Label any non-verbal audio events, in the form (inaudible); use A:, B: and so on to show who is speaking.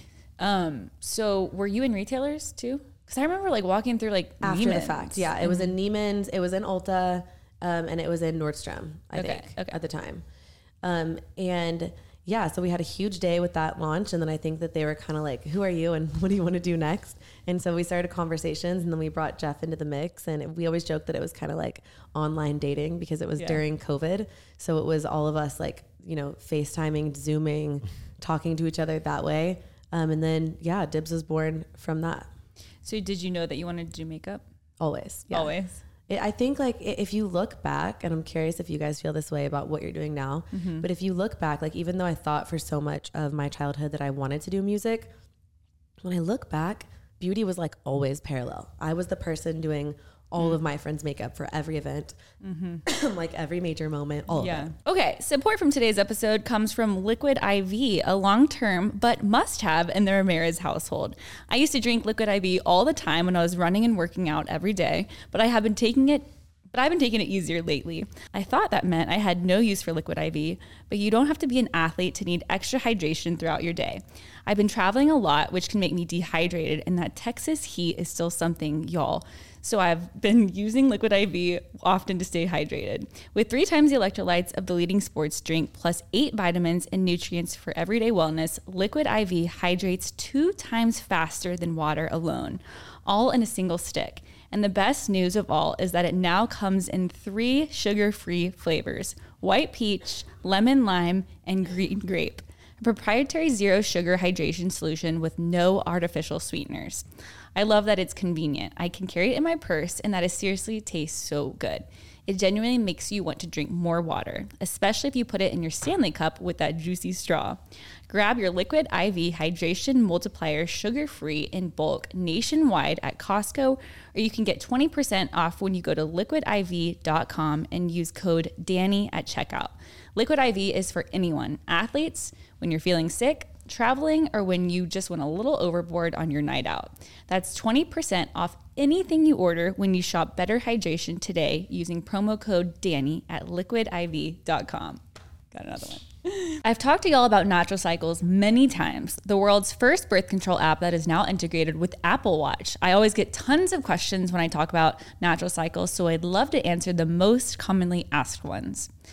A: Um, so were you in retailers too? Because I remember like walking through like
B: after
A: Neiman's.
B: the fact. Mm-hmm. Yeah, it was in Neiman's, it was in Ulta, um, and it was in Nordstrom, I
A: Okay,
B: think,
A: okay.
B: at the time. Um, and yeah, so we had a huge day with that launch. And then I think that they were kind of like, who are you and (laughs) what do you want to do next? And so we started conversations and then we brought Jeff into the mix. And we always joked that it was kind of like online dating because it was
A: Yeah.
B: during COVID. So it was all of us like, you know, FaceTiming, Zooming, talking to each other that way. Um, and then, yeah, Dibs was born from that
A: So did you know that you wanted to do makeup?
B: always. Yeah.
A: Always.
B: It, I think like i- if you look back, and I'm curious if you guys feel this way about what you're doing now, but if you look back, like even though I thought for so much of my childhood that I wanted to do music, when I look back, beauty was like always parallel. I was the person doing all of my friends' makeup for every event, (coughs) like every major moment, all of it.
A: Okay. Support from today's episode comes from Liquid IV, a long term but must have in the Ramirez household. I used to drink Liquid IV all the time when I was running and working out every day, but I have been taking it. But I've been taking it easier lately. I thought that meant I had no use for liquid IV, but you don't have to be an athlete to need extra hydration throughout your day. I've been traveling a lot, which can make me dehydrated, and that Texas heat is still something, y'all. So I've been (laughs) using Liquid IV often to stay hydrated. With three times the electrolytes of the leading sports drink, plus eight vitamins and nutrients for everyday wellness, Liquid IV hydrates two times faster than water alone, all in a single stick. And the best news of all is that it now comes in three sugar free flavors white peach, lemon lime, and green grape a proprietary zero sugar hydration solution with no artificial sweeteners. I love that it's convenient. I can carry it in my purse, and that it seriously tastes so good. It genuinely makes you want to drink more water, especially if you put it in your Stanley cup with that juicy straw. Grab your Liquid IV Hydration Multiplier sugar free in bulk nationwide at Costco, or you can get 20% off when you go to liquidiv.com and use code DANNY at checkout. Liquid IV is for anyone athletes, when you're feeling sick, traveling, or when you just went a little overboard on your night out. That's 20% off anything you order when you shop Better Hydration today using promo code DANNY at liquidiv.com. Got another one. I've talked to y'all about Natural Cycles many times, the world's first birth control app that is now integrated with Apple Watch. I always get tons of questions when I talk about Natural Cycles, so I'd love to answer the most commonly asked ones.